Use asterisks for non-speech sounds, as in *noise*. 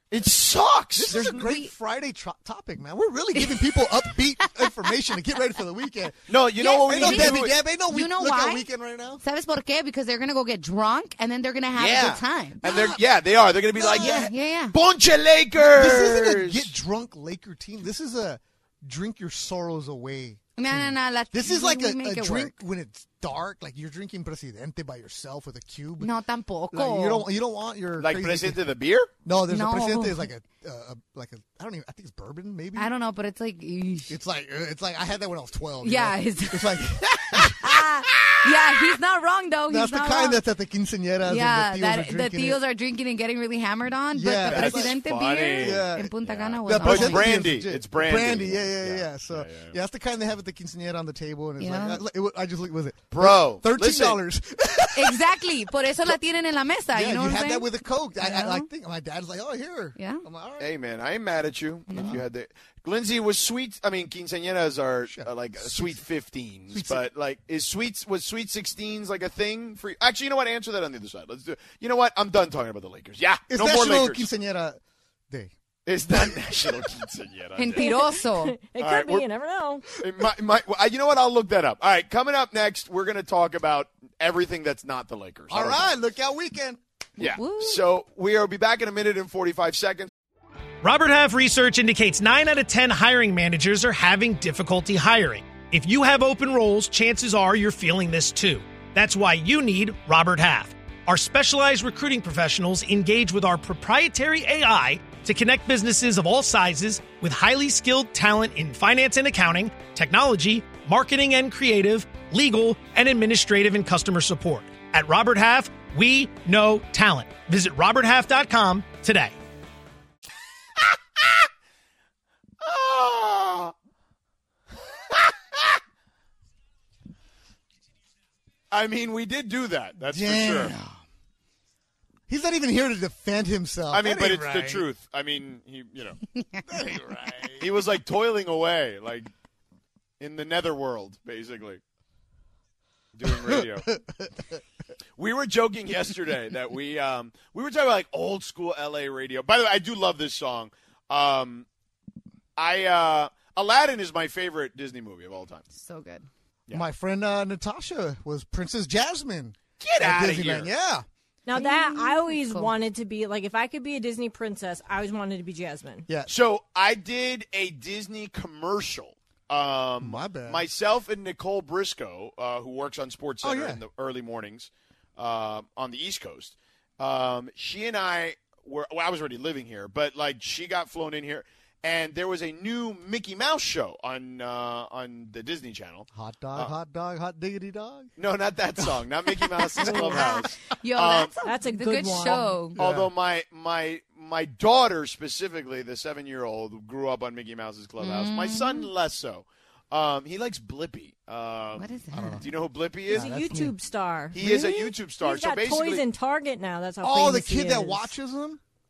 It sucks. This is a great Friday tro- topic, man. We're really giving people upbeat *laughs* information to get ready for the weekend. no, you know Yes, what we Ain't no no need to Debbie do? Deb, ain't no week, You know look at why? weekend right now. ¿Sabes por qué? Because they're going to go get drunk and then they're going to have a yeah. good time. And they're yeah, they are. They're gonna be like, yeah, yeah, yeah, yeah. Ponche Lakers. This isn't a get drunk Laker team. This is a drink your sorrows away. No, no, no. Let, Hmm. This is we- like we a, make a it drink work. when it's dark, like you're drinking Presidente by yourself with a cube. No, tampoco. Like, you don't you don't want your like crazy present to the beer? No, there's No. a Presidente is like a, uh, a like a I don't even I think it's bourbon maybe. I don't know, but it's like. eesh. It's like uh, it's like I had that when I was twelve. you Yeah, know? it's- *laughs* it's like *laughs* Ah, yeah, he's not wrong though. He's that's the not kind wrong. that's at the quinceañeras. yeah, and that the the tios are drinking tios it. are drinking and getting really hammered on. Yeah, but the that's Presidente funny. beer Yeah. in Punta Yeah. Cana was The Oh, on it's Presidente point. brandy. is legit. It's brandy. Brandy. Yeah, yeah, yeah. Yeah, yeah. So yeah, yeah, yeah. that's the kind they have at the quinceañera on the table, and it's Yeah. like it, wa- I just looked was it Bro, thirteen listen. dollars. Exactly. Por eso la tienen en la mesa. *laughs* yeah, you know what I'm had saying? that with a coke. I, I, I Yeah. think my dad's like, oh here. Yeah. I'm like, all right. Hey man, I ain't mad at you. If you had the Lindsay was sweet. I mean, quinceañeras are uh, like uh, sweet fifteens, but like is sweets was sweet sixteens like a thing for? Actually, you know what? Answer that on the other side. Let's do. You know what? I'm done talking about the Lakers. Yeah, It's no more National Lakers. Quinceañera Day. it's not *laughs* National Quinceañera. Day. *laughs* *laughs* Mentiroso. It All could right, be. we're- You never know. It might- might- well, I- you know what? I'll look that up. All right, coming up next, we're going to talk about everything that's not the Lakers. All How about right, lookout weekend. that? Yeah. Woo. So we'll be back in a minute and 45 seconds. Robert Half research indicates 9 out of 10 hiring managers are having difficulty hiring. If you have open roles, chances are you're feeling this too. That's why you need Robert Half. Our specialized recruiting professionals engage with our proprietary AI to connect businesses of all sizes with highly skilled talent in finance and accounting, technology, marketing and creative, legal, and administrative and customer support. At Robert Half, we know talent. Visit roberthalf.com today. Ah! *laughs* I mean, we did do that. That's for Damn. sure. He's not even here to defend himself. I mean, That but ain't it's the right. truth. I mean, he, you *laughs* know, he was like toiling away, like in the netherworld, basically, doing radio. *laughs* we were joking yesterday that we um we were talking about like old school LA radio. By the way, I do love this song. Um, I uh, Aladdin is my favorite Disney movie of all time. so good. My friend uh, Natasha was Princess Jasmine. Get at outta Disneyland. here. Yeah. Now that I always Mm, cool. wanted to be like, if I could be a Disney princess, I always wanted to be Jasmine. Yeah. So I did a Disney commercial. Um, My bad. Myself and Nicole Briscoe, uh, who works on Sports Center Oh, yeah. in the early mornings uh, on the East Coast, um, she and I were. Well, I was already living here, but like she got flown in here, and there was a new Mickey Mouse show on uh, on the Disney Channel. Hot dog, Oh. hot dog, hot diggity dog. No, not that song. Not Mickey *laughs* Mouse's Clubhouse. Oh, Yo, Um, that's a, That's a the good one. show. Although my my my daughter specifically, the seven year old, grew up on Mickey Mouse's Clubhouse. My son less so. Um, he likes Blippy. Um, Mm. What is that? Do you know who Blippy He's is? Oh, a YouTube star. He is a YouTube star. He's so got basically, toys in Target now. That's how. Oh, the famous he kid that is. watches him.